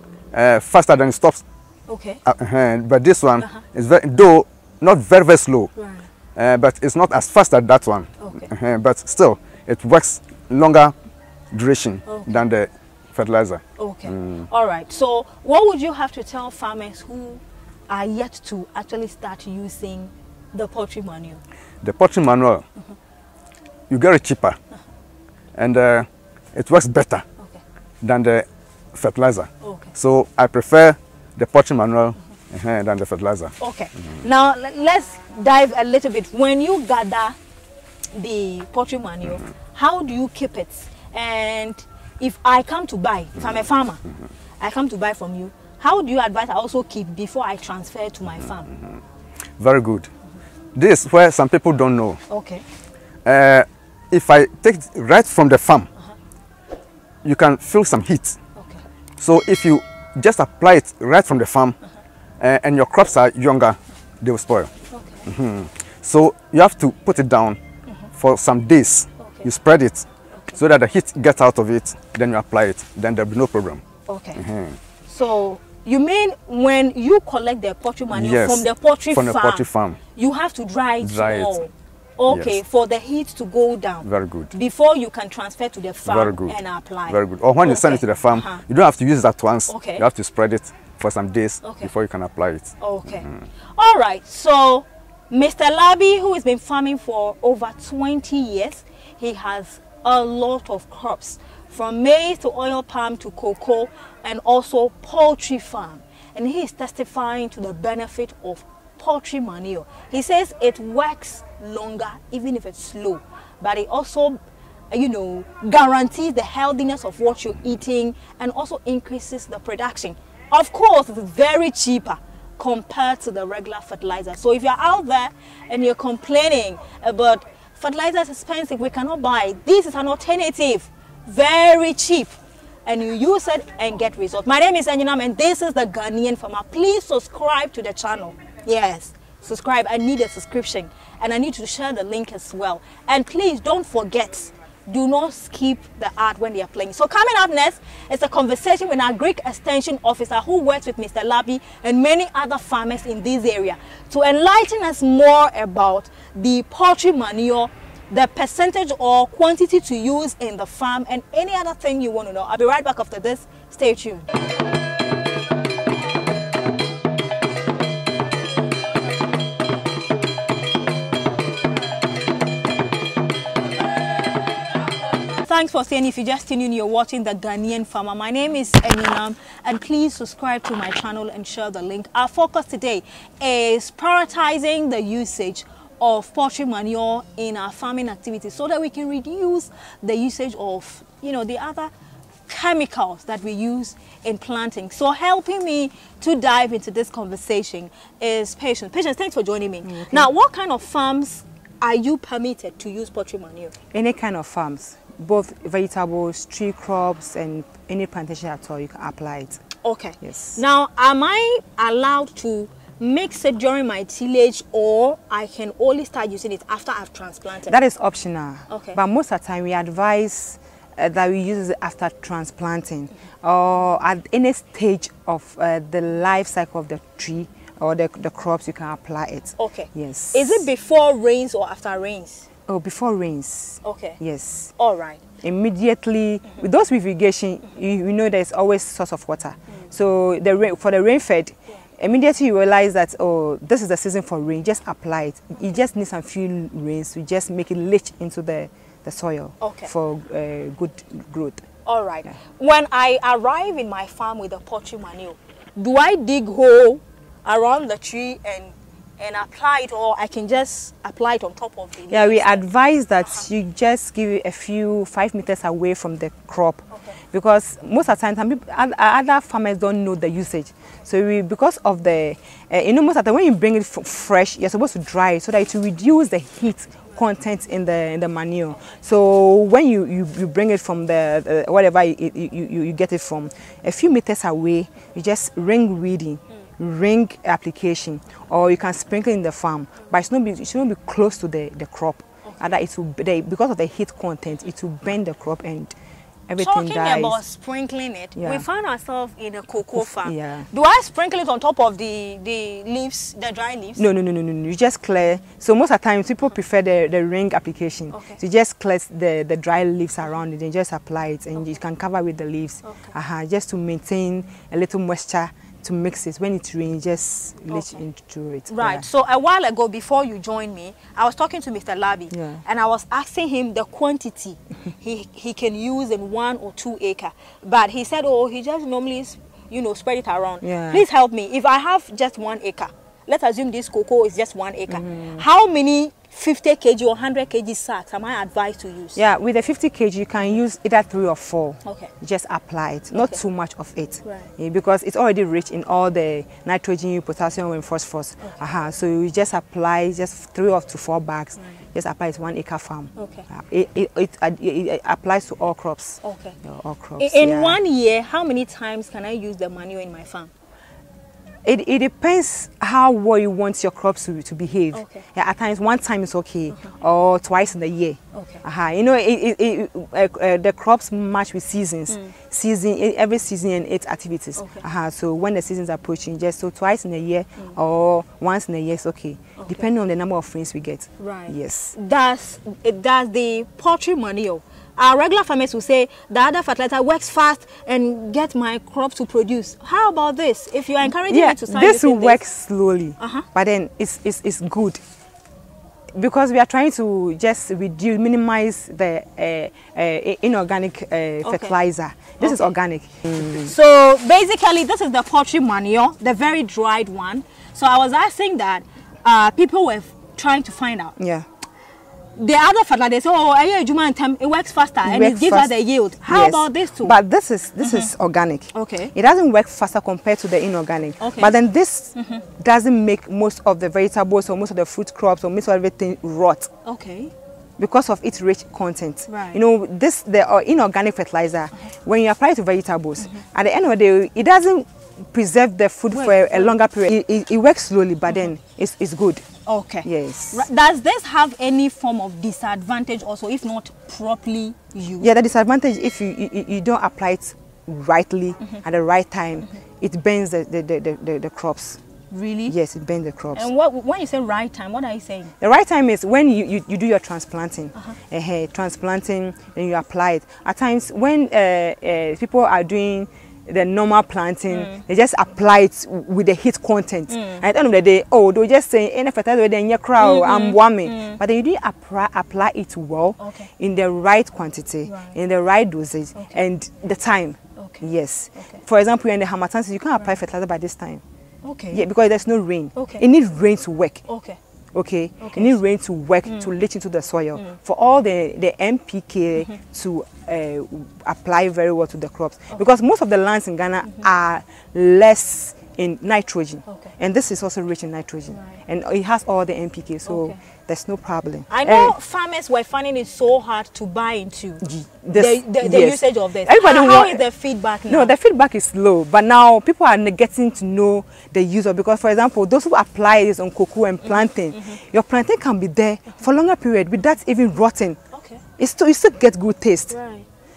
uh, faster than it stops. Okay. Uh, uh, but this one uh -huh. is very, though not very very slow, right. Uh, but it's not as fast as that one. Okay. Uh-huh, but still, it works longer duration okay. than the fertilizer. Okay. Mm. All right. So, what would you have to tell farmers who are yet to actually start using the poultry manure? The poultry manure, -huh. you get it cheaper and uh, it works better okay. than the fertilizer. Okay. So I prefer the poultry manure mm -hmm. than the fertilizer. Okay. Mm -hmm. Now let's dive a little bit. When you gather the poultry manure, mm -hmm. how do you keep it? And if I come to buy, if I'm a farmer, I come to buy from you, how do you advise I also keep before I transfer to my farm? Very good. This is where some people don't know. Okay. Uh, if I take it right from the farm, uh you can feel some heat. Okay. So if you just apply it right from the farm uh -huh. Uh, and your crops are younger, they will spoil. Okay. Mm -hmm. So you have to put it down mm -hmm. for some days. Okay. You spread it okay. so that the heat gets out of it, then you apply it. Then there'll be no problem. Okay. Mm -hmm. So you mean when you collect the poultry manure yes, from the poultry from farm, the poultry farm, you have to dry it dry all. It. Okay, yes. for the heat to go down. Very good. Before you can transfer to the farm Very good. and apply. Very good. Or when okay. you send it to the farm, uh -huh. you don't have to use that once. Okay. You have to spread it for some days okay. before you can apply it. Okay. Mm -hmm. All right. So, Mr. Larbi, who has been farming for over 20 years, he has a lot of crops from maize to oil palm to cocoa and also poultry farm. And he is testifying to the benefit of poultry manure. He says it works longer even if it's slow, but it also you know, guarantees the healthiness of what you're eating and also increases the production. Of course, it's very cheaper compared to the regular fertilizer. So if you're out there and you're complaining about fertilizer is expensive, we cannot buy, this is an alternative, very cheap. And you use it and get results. My name is Enginam and this is the Ghanaian Farmer. Please subscribe to the channel. Yes, subscribe. I need a subscription and I need to share the link as well. And please don't forget do not skip the ad when they are playing. So coming up next is a conversation with our agric extension officer who works with Mr. Larbi and many other farmers in this area to enlighten us more about the poultry manure, the percentage or quantity to use in the farm and any other thing you want to know. I'll be right back after this. Stay tuned. Thanks for staying. if you just tuned in, you're watching The Ghanaian Farmer. My name is Eminam and please subscribe to my channel and share the link. Our focus today is prioritizing the usage of poultry manure in our farming activities so that we can reduce the usage of, you know, the other chemicals that we use in planting. So helping me to dive into this conversation is Patience. Patience, thanks for joining me. Mm, okay. Now, what kind of farms are you permitted to use poultry manure? Any kind of farms both vegetables, tree crops, and any plantation at all, you can apply it. Okay. Yes. Now, am I allowed to mix it during my tillage or I can only start using it after I've transplanted? That is optional. Okay. But most of the time, we advise uh, that we use it after transplanting mm -hmm. or at any stage of uh, the life cycle of the tree or the, the crops, you can apply it. Okay. Yes. Is it before rains or after rains? Oh, before rains. Okay. Yes. All right. Immediately, mm -hmm. with those with irrigation, mm -hmm. you, you, know there's always source of water. Mm. So the rain, for the rain fed, yeah. immediately you realize that oh this is the season for rain. Just apply it. You just need some few rains to just make it leach into the the soil okay. for uh, good growth. All right. Yeah. When I arrive in my farm with the poultry manure, do I dig hole around the tree and and apply it or I can just apply it on top of the? Yeah, we advise that uh -huh. you just give it a few five meters away from the crop okay. because most of the time some people, other farmers don't know the usage. So we, because of the, uh, you know, most of the time when you bring it fresh, you're supposed to dry it so that it will reduce the heat content in the in the manure. So when you, you, you bring it from the uh, whatever you, you, you, get it from, a few meters away, you just ring reading. Mm ring application or you can sprinkle in the farm but it shouldn't be, it shouldn't be close to the, the crop and that it will they, because of the heat content it will bend the crop and everything Talking dies. about sprinkling it, yeah. we find ourselves in a cocoa farm. Yeah. Do I sprinkle it on top of the, the leaves, the dry leaves? No, no, no, no, no. You just clear. So most of the time, people prefer the, the ring application. Okay. So you just clear the, the dry leaves around it and just apply it and okay. you can cover with the leaves. Okay. Uh -huh, just to maintain a little moisture to mix it. When it rains, just okay. into it. Right. Yeah. So a while ago, before you joined me, I was talking to Mr. Larbi, yeah. and I was asking him the quantity he he can use in one or two acre. But he said, oh, he just normally, you know, spread it around. Yeah. Please help me. If I have just one acre, let's assume this cocoa is just one acre. Mm. How many 50 kg or 100 kg sacks am I advised to use? Yeah, with the 50 kg, you can use either three or four. Okay. Just apply it, not okay. too much of it. Right. Yeah, because it's already rich in all the nitrogen, potassium, and phosphorus. Okay. Uh -huh. So you just apply just three or to four bags. Right. Just apply it one acre farm. Okay. Uh, it, it, it, it, applies to all crops. Okay. Yeah, all crops. In yeah. one year, how many times can I use the manure in my farm? It, it depends how well you want your crops to, to behave. Okay. Yeah, at times one time is okay, -huh. or twice in the year. Okay. Uh -huh. You know, it, it, uh, uh, the crops match with seasons. Mm. Season, every season and its activities. Okay. Uh -huh. So when the seasons approaching, just so twice in a year mm. or once in a year is okay, okay, depending on the number of rains we get. Right. Yes. Does, does the poultry manure our regular farmers will say the other fertilizer works fast and get my crop to produce. How about this? If you are encouraging yeah, me to start this will work this, slowly, uh -huh. but then it's, it's, it's good because we are trying to just reduce, minimize the uh, uh, inorganic uh, okay. fertilizer. This okay. is organic. Mm. So basically, this is the poultry manure, the very dried one. So I was asking that uh, people were trying to find out. Yeah. The other fertilizer, they say, oh, I Juma and time, it works faster and it work gives us the yield. How Yes. about this too? But this is this is mm-hmm. organic. Okay. It doesn't work faster compared to the inorganic. Okay. But then this mm-hmm. doesn't make most of the vegetables or most of the fruit crops or most of everything rot okay. because of its rich content. Right. You know, this the uh, inorganic fertilizer uh-huh. when you apply it to vegetables, mm-hmm. at the end of the day, it doesn't preserve the food for a, a longer period. It, it, it works slowly, but then it's, it's good. Okay. Yes. Ra- Does this have any form of disadvantage also if not properly used? Yeah, the disadvantage if you, you, you don't apply it rightly at the right time, it burns the, the, the, the, the, crops. Really? Yes, it burns the crops. And what when you say right time, what are you saying? The right time is when you, you, you do your transplanting. uh transplanting, then you apply it. At times, when uh, uh, people are doing the normal planting, mm. they just apply it with the heat content. Mm. And at the end of the day, oh, they'll just say, any fertilizer, then your crowd, I'm mm-hmm. warming. Mm. But then you do apply, apply it well, Okay. in the right quantity, Right. in the right dosage, Okay. and the time. Okay. Yes. Okay. For example, in the Harmattan you can't apply fertilizer by this time. Okay. Yeah, because there's no rain. Okay. It needs rain to work Okay. okay, Okay. you need rain to work to leach into the soil for all the the NPK mm-hmm. to uh, apply very well to the crops because most of the lands in Ghana are less in nitrogen Okay. and this is also rich in nitrogen Right. and it has all the NPK so Okay. there's no problem. I know Eh, farmers were finding it so hard to buy into this- the, the, the yes. usage of this. Everybody how, how is the feedback now? No, the feedback is low, but now people are getting to know the use of because, for example, those who apply this on cocoa and plantain, your plantain can be there for longer period without even rotting. Okay. It still, you still get good taste. Right.